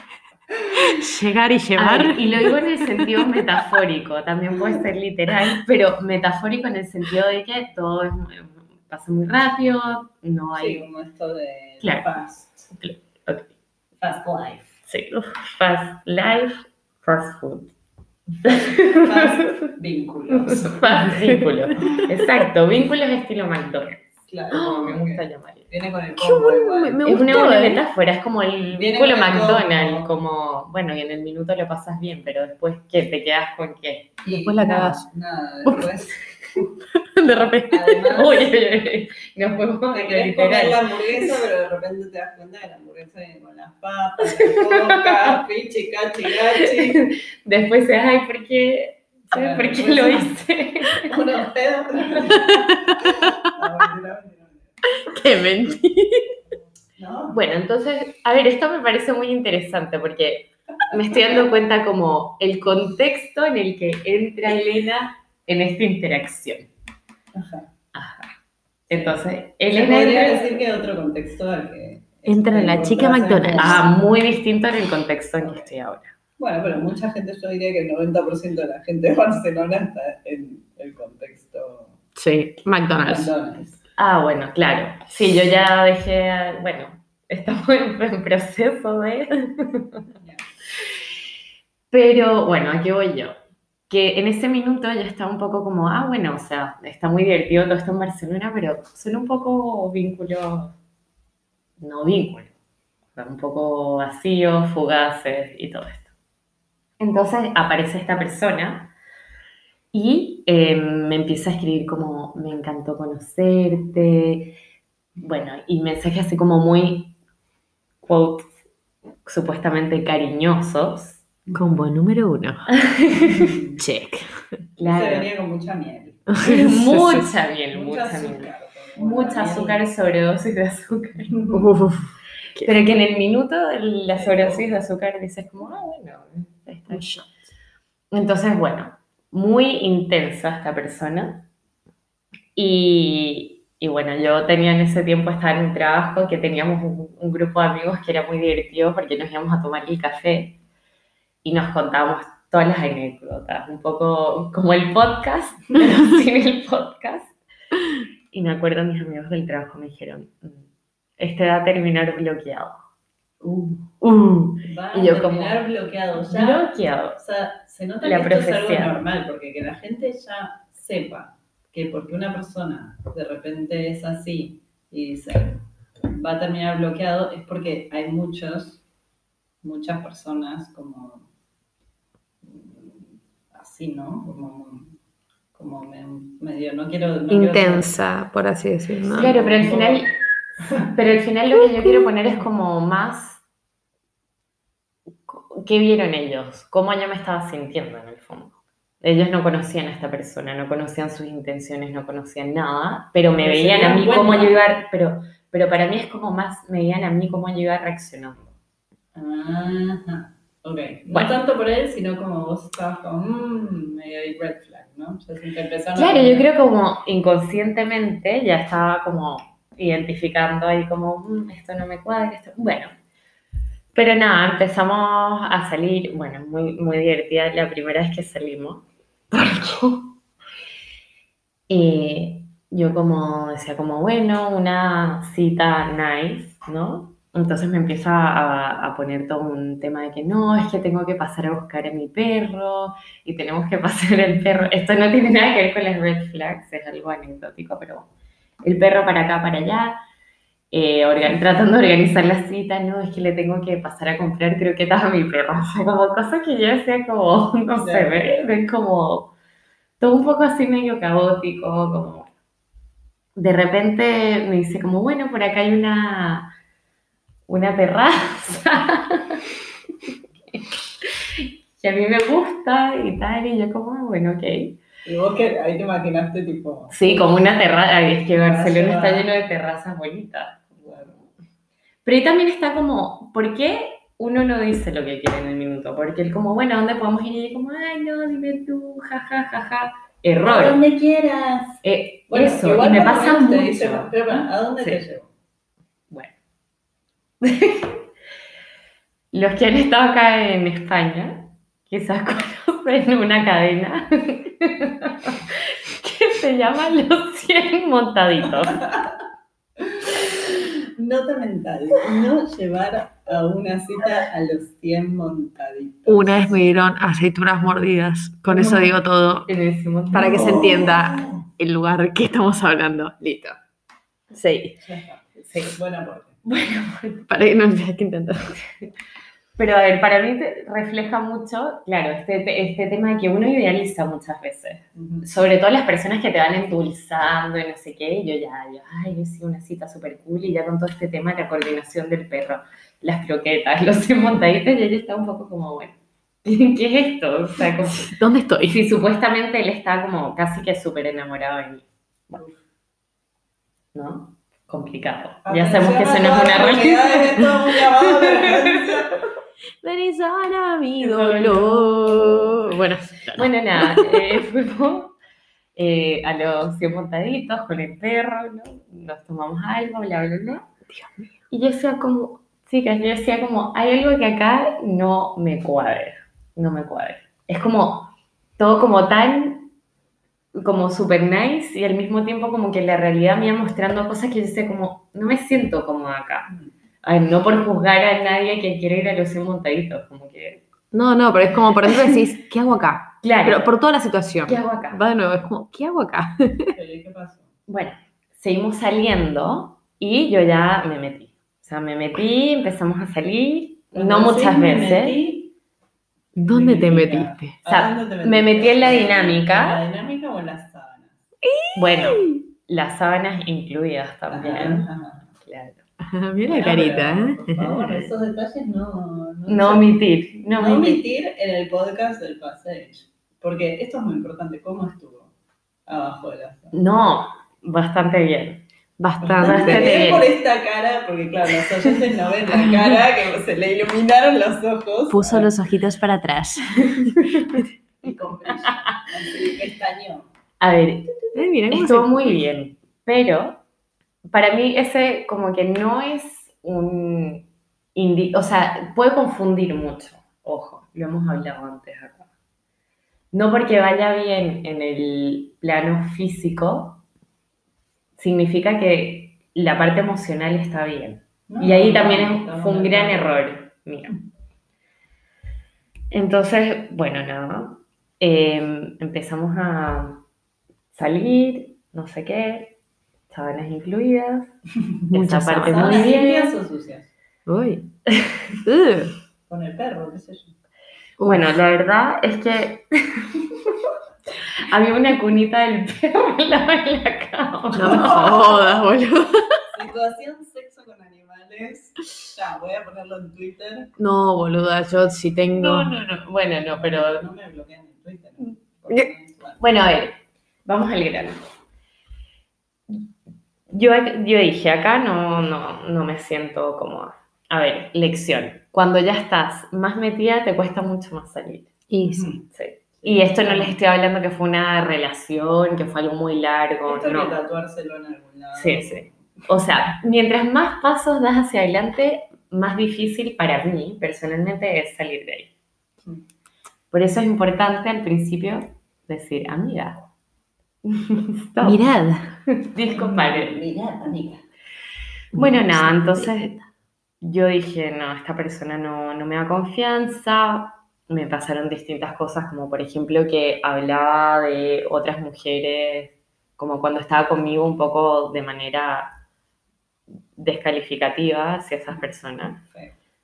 llegar y A llevar. ver, y lo digo en el sentido metafórico, también puede ser literal, pero metafórico en el sentido de que todo es muy- pasa muy rápido, no Sí, hay... como esto de Claro. fast. Claro, ok. Fast life. sí, uf, fast life, fast food. Fast vínculos. Fast vínculo. Exacto, vínculos estilo McDonald's, Claro. como me como que gusta llamarlo. Viene con el Qué combo bueno, igual. me- me Es una gustó, buena ¿eh? metáfora, es como el Viene vínculo con el McDonald's, combo. como, bueno, y en el minuto lo pasas bien, pero después, ¿qué? ¿Te quedas con qué? Y después la nada, cagás. Nada, después. De repente. Además, Uy, uy, uy, nos fuimos te de querés comer literal. la hamburguesa, pero de repente te das cuenta que la hamburguesa viene con las papas, la coca, pichi, cachi, gachi. Después se, ay, ¿por qué? ¿Sabes Ah, por qué pues lo hice? Unos pedos. No, mentira, mentira, mentira. Qué mentira. No, Bueno, entonces, a ver, esto me parece muy interesante porque me estoy dando cuenta como el contexto en el que entra Elena en esta interacción. ajá. Ajá. Entonces, Se Elena podría entra... decir que otro contexto al que. Entra la chica encontrás en McDonald's. el- Ah, muy distinto en el contexto en que estoy ahora. Bueno, pero mucha gente, yo diría que el 90% de la gente de Barcelona está en el contexto Sí, McDonald's. McDonald's. Ah, bueno, claro. Sí, yo ya dejé, bueno, estamos en, en proceso de... Pero bueno, aquí voy yo. Que en ese minuto yo estaba un poco como, ah, bueno, o sea, está muy divertido todo esto en Barcelona, pero son un poco vínculos, no vínculos, son un poco vacíos, fugaces y todo esto. Entonces aparece esta persona y eh, me empieza a escribir como, me encantó conocerte, bueno, y mensajes así como muy, quote, supuestamente cariñosos. Combo número uno. Check. Se Claro. venía con mucha miel. mucha miel, mucha, miel. azúcar. como Mucha la azúcar, sobredosis de azúcar. miel. Uf, Pero que en el minuto de la sobredosis de azúcar dices como, ah, bueno, está bien. Entonces, bueno, muy intensa esta persona. Y, y bueno, yo tenía en ese tiempo, estaba en un trabajo que teníamos un, un grupo de amigos que era muy divertido porque nos íbamos a tomar el café y nos contábamos todas las anécdotas, un poco como el podcast, pero sin el podcast. Y me acuerdo, mis amigos del trabajo me dijeron, "Mm, este va a terminar bloqueado. Uh, uh. va Y yo a como- terminar bloqueado ya. Bloqueado. O sea, se nota La que esto es profecía. algo normal, porque que la gente ya sepa que porque una persona de repente es así y dice, va a terminar bloqueado, es porque hay muchos, muchas personas como mm, así, ¿no? Como, como me- medio, no quiero... no quiero- Intensa, por así decirlo. Claro, pero al final, pero al final lo que yo quiero poner es como más qué vieron ellos, cómo yo me estaba sintiendo en el fondo. Ellos no conocían a esta persona, no conocían sus intenciones, no conocían nada, pero me Pero se veían a dieron mí cómo cuenta. llegar, pero, pero para mí es como más, me veían a mí cómo llegar reaccionando. Ajá. Ok, no Bueno. tanto por él, sino como vos estabas como, mmm, medio ahí red flag, ¿no? Ya se te empezaron a- Claro, yo creo como inconscientemente ya estaba como identificando ahí como, "Mm, esto no me cuadra, esto... Bueno, pero nada, empezamos a salir, bueno, muy, muy divertida la primera vez que salimos, porque eh, yo como decía como, bueno, una cita nice, ¿no? Entonces me empieza a, a poner todo un tema de que no, es que tengo que pasar a buscar a mi perro, y tenemos que pasar el perro. Esto no tiene nada que ver con las red flags, es algo anecdótico, pero bueno. el perro para acá, para allá, eh, organ- tratando de organizar la cita, no, es que le tengo que pasar a comprar croquetas a mi perro. O sea, como cosas que yo hacía como, no sé, me- me como todo un poco así medio caótico, como... De repente me dice como, bueno, por acá hay una, una terraza. que a mí me gusta y tal, y yo como, ah, bueno, ok. Y vos que ahí te imaginaste tipo... Sí, como una terraza, es que Barcelona Terraza. está lleno de terrazas bonitas. Pero ahí también está como, ¿por qué uno no dice lo que quiere en el minuto? Porque él como, bueno, ¿a dónde podemos ir? Y yo como, ay, no, dime tú, jajaja, ja, ja, ja. Error. Donde quieras. Eh, Bueno, eso, igual y me cuando pasa ellos te mucho. dicen, "Pepa, ¿A dónde Sí. te llevo? Los que han estado acá en España, quizás conocen una cadena que se llama Los 100 Montaditos. Nota mental, no llevar a una cita a los 100 montaditos. Una vez me dieron aceitunas mordidas. Con eso digo todo. En el 100 montaditos. Para que se entienda. El lugar que estamos hablando. Listo. Sí. Ya está. Sí, buen aporte. Para que no hay que intentar. Pero a ver, para mí te- refleja mucho, claro, este, te- este tema que uno idealiza muchas veces. Ujú. Sobre todo las personas que te van endulzando y no sé qué. Y yo ya, yo, ay, yo hice una cita súper cool y ya con todo este tema de la coordinación del perro, las croquetas, los montaditos, yo ya estaba un poco como, bueno, ¿qué es esto? O sea, como, ¿Dónde y estoy? si supuestamente él está como casi que súper enamorado de mí. Bueno, ¿No? Complicado. Ya sabemos que eso no es una realidad. realidad. Ven y sana mi dolor. Bueno, Bueno, nada, eh, fuimos eh, a los 100 montaditos con el perro, ¿no? Nos tomamos algo, bla, bla, bla. Y yo decía como, chicas, yo decía como, hay algo que acá no me cuadra. no me cuadra. Es como todo como tan, como super nice y al mismo tiempo como que la realidad me iba mostrando cosas que yo decía como, no me siento cómoda acá. Ay, no por juzgar a nadie que quiere ir a los 100 montaditos, como que... No, no, pero es como, por ejemplo, decís, ¿qué hago acá? Claro, Pero por toda la situación. ¿qué hago acá? Va de nuevo, es como, ¿qué hago acá? Pero, ¿y ¿Qué pasó? Bueno, seguimos saliendo y yo ya me metí. O sea, me metí, empezamos a salir, Cuando no muchas Ah, sí me veces. metí, ¿Dónde te Mira. metiste? ¿a O sea, dónde te me metí en la dinámica. ¿En la dinámica o en las sábanas? Bueno, las sábanas incluidas también. Ajá, ajá. Claro. Ajá, Mira la No, carita, pero, ¿eh? Por favor, esos detalles no... No omitir, no no omitir. omitir en el podcast del Passage, porque esto es muy importante, ¿cómo estuvo abajo de la zona? No, bastante bien. Bastante. Bastante. Ve bien. por esta cara, porque claro, los oyentes no ven la cara, que se le iluminaron los ojos. Puso los ojitos para atrás. Y con brillo, así, pestañeó. A ver, Eh, mirá cómo Estuvo se- muy bien, pero para mí ese como que no es un... indi- o sea, puede confundir mucho, ojo, lo hemos hablado antes acá. No porque vaya bien en el plano físico, significa que la parte emocional está bien. No, Y ahí no, también no, fue no, un no. gran error mío. Entonces, bueno, nada. eh, empezamos a salir, no sé qué, sábanas incluidas. Muchas esa parte sábanas. ¿Sábanas muy bien. limpias o sucias? Uy. Uh. Con el perro, qué sé yo. Bueno, la verdad es que había una cunita del perro al lado de la cama. No me jodas, boludo. Situación sexo con animales. Ya, voy a ponerlo en Twitter. No, boluda, yo sí tengo. No, no, no. Bueno, no, pero No me bloquean en Twitter. ¿no? Porque- Bueno, a ver, vamos al grano. Yo, yo dije, acá no, no, no me siento cómoda. A ver, lección. Cuando ya estás más metida, te cuesta mucho más salir. Y sí. Ujú. Sí. Y esto no les estoy hablando que fue una relación, que fue algo muy largo, Esto hay que no. tatuárselo en algún lado. Sí, sí. O sea, mientras más pasos das hacia adelante, más difícil para mí, personalmente, es salir de ahí. Sí. Por eso es importante al principio decir, amiga, stop. Mirad. Disco padre. Mirá, amiga. Bueno, nada, Sí. entonces yo dije, no, esta persona no, no me da confianza. Me pasaron distintas cosas, como por ejemplo que hablaba de otras mujeres, como cuando estaba conmigo un poco de manera descalificativa hacia esas personas. Feo.